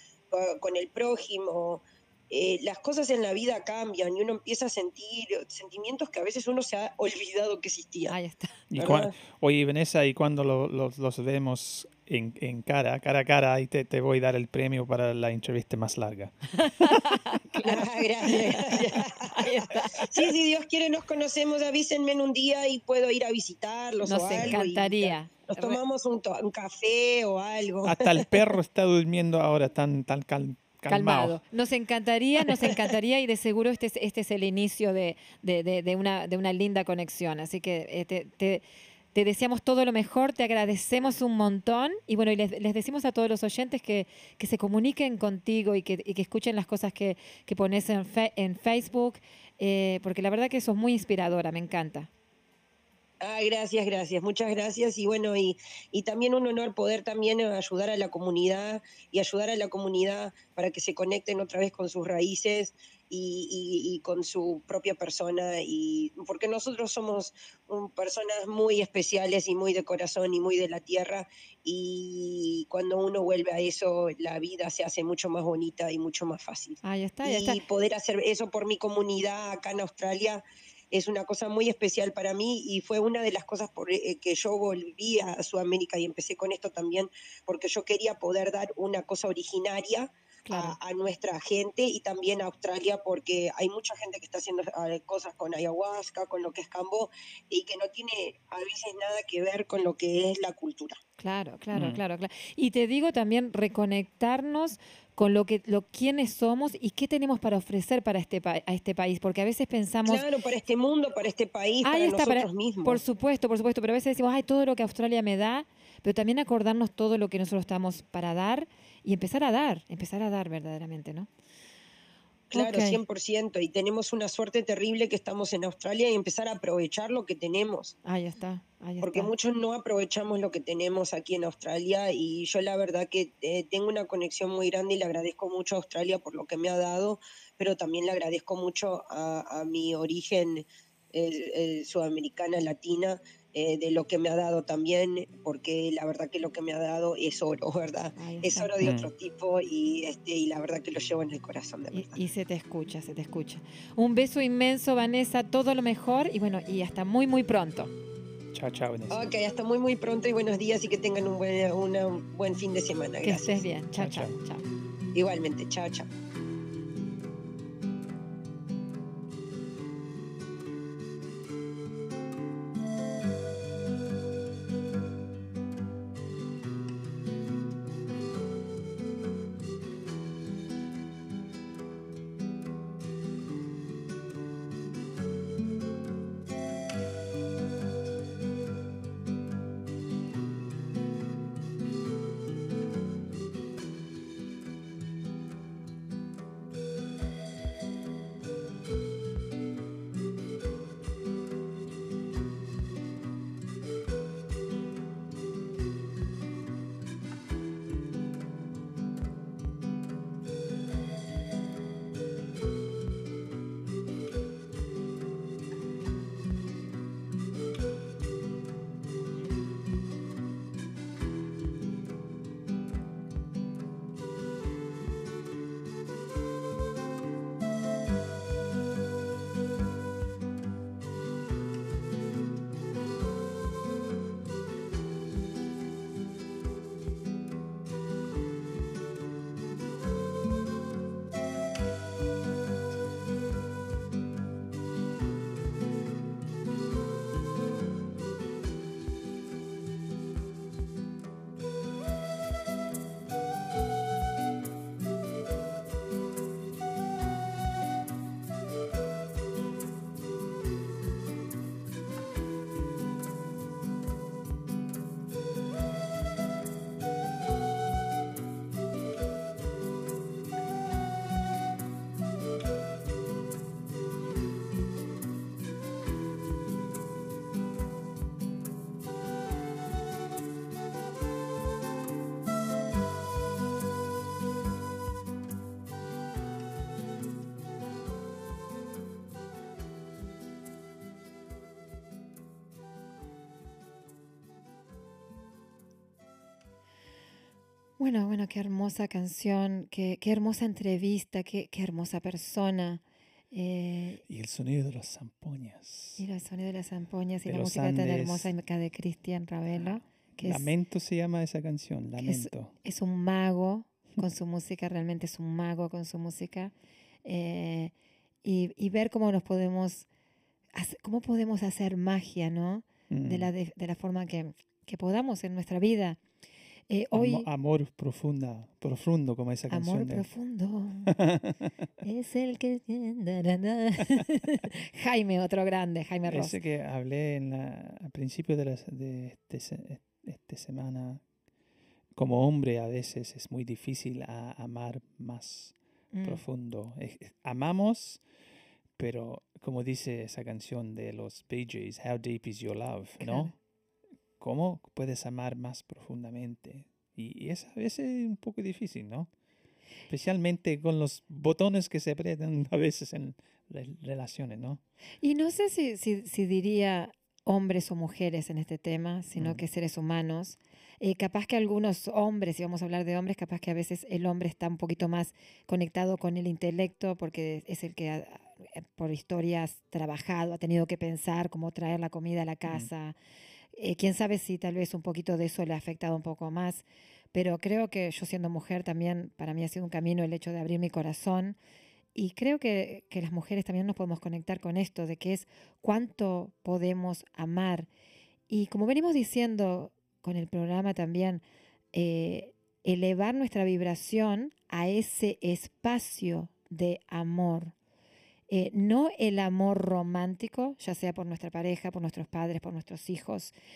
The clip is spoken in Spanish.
con el prójimo, eh, las cosas en la vida cambian y uno empieza a sentir sentimientos que a veces uno se ha olvidado que existían. Ahí está. Y oye, Vanessa, y cuando lo- los, los vemos en, en cara, cara a cara, ahí te, te voy a dar el premio para la entrevista más larga. Ah, gracias, gracias. Ahí está. Sí, si Dios quiere nos conocemos, avísenme en un día y puedo ir a visitarlos Nos o algo. y encantaría. Nos tomamos un, un café o algo. Hasta el perro está durmiendo ahora tan, tan cal- calmado. Nos encantaría, nos encantaría y de seguro este es, este es el inicio de, de- una, de una linda conexión. Así que eh, te, te- deseamos todo lo mejor, te agradecemos un montón y bueno, y les, les decimos a todos los oyentes que, que se comuniquen contigo y que, y que escuchen las cosas que, que pones en, en Facebook, eh, porque la verdad que sos muy inspiradora, me encanta. Ah, gracias, gracias, muchas gracias. Y bueno, y, y también un honor poder también eh, ayudar a la comunidad y ayudar a la comunidad para que se conecten otra vez con sus raíces y, y- y con su propia persona. Y porque nosotros somos um, personas muy especiales y muy de corazón y muy de la tierra. Y cuando uno vuelve a eso, la vida se hace mucho más bonita y mucho más fácil. Ahí está, ahí y está. poder hacer eso por mi comunidad acá en Australia es una cosa muy especial para mí y fue una de las cosas por eh, que yo volví a Sudamérica y empecé con esto también porque yo quería poder dar una cosa originaria Claro. a, a nuestra gente y también a Australia porque hay mucha gente que está haciendo eh, cosas con ayahuasca, con lo que es cambo y que no tiene a veces nada que ver con lo que es la cultura. Claro, claro, Mm. claro, claro. Y te digo también reconectarnos con lo que lo quiénes somos y qué tenemos para ofrecer para este a este país, porque a veces pensamos Claro, para este mundo, para este país, para está, para- nosotros mismos. Por supuesto, por supuesto, pero a veces decimos, ay, todo lo que Australia me da, pero también acordarnos todo lo que nosotros estamos para dar y empezar a dar, empezar a dar verdaderamente, ¿no? Claro, Ok. 100%. Y tenemos una suerte terrible que estamos en Australia y empezar a aprovechar lo que tenemos. Ahí está, ahí Porque está. muchos no aprovechamos lo que tenemos aquí en Australia y yo la verdad que eh, tengo una conexión muy grande y le agradezco mucho a Australia por lo que me ha dado, pero también le agradezco mucho a, a mi origen eh, eh, sudamericana, latina, eh, de lo que me ha dado también, porque la verdad que lo que me ha dado es oro, ¿verdad? Ahí Es oro de Mm. otro tipo y, este, y la verdad que lo llevo en el corazón, de Y, verdad. y se te escucha, se te escucha. Un beso inmenso, Vanessa, todo lo mejor y bueno, y hasta muy, muy pronto. Chao, chao, Vanessa. Ok, hasta muy muy pronto y buenos días y que tengan un buen, una- un buen fin de semana. Que Gracias. estés bien. Chao, Chao, chao, chao. Igualmente, chao, chao. Bueno, bueno, qué hermosa canción, qué, qué hermosa entrevista, qué, qué hermosa persona. Eh, Y el sonido de las zampoñas. y el sonido de las zampoñas y De la música tan hermosa de Cristian Ravelo, que es, Lamento se llama esa canción, es- Lamento. es un mago con su música, realmente es un mago con su música. Eh, y, y ver cómo nos podemos, cómo podemos hacer magia, ¿no? De, Mm. la, de, de la forma que, que podamos en nuestra vida. Eh, hoy, amor profunda, profundo como esa amor canción. de- profundo. Es el que... Jaime, otro grande, Jaime Ross. Ese que hablé en la, al principio de, las- de este, esta semana. Como hombre a veces es muy difícil a- amar más Mm, profundo. Amamos, pero como dice esa canción de los Bee Gees, How Deep Is Your Love, ¿no? Claro. ¿Cómo puedes amar más profundamente? Y, y es a veces un poco difícil, ¿no? Especialmente con los botones que se apretan a veces en re- relaciones, ¿no? Y no sé si, si, si diría hombres o mujeres en este tema, sino Mm. que seres humanos. Eh, capaz que algunos hombres, si vamos a hablar de hombres, capaz que a veces el hombre está un poquito más conectado con el intelecto porque es el que ha, eh, por historias trabajado, ha tenido que pensar cómo traer la comida a la casa. Eh, Quién sabe si tal vez un poquito de eso le ha afectado un poco más. Pero creo que yo siendo mujer también, para mí ha sido un camino el hecho de abrir mi corazón y creo que, que las mujeres también nos podemos conectar con esto, de que es cuánto podemos amar. Y como venimos diciendo con el programa también, eh, elevar nuestra vibración a ese espacio de amor. Eh, no el amor romántico, ya sea por nuestra pareja, por nuestros padres, por nuestros hijos,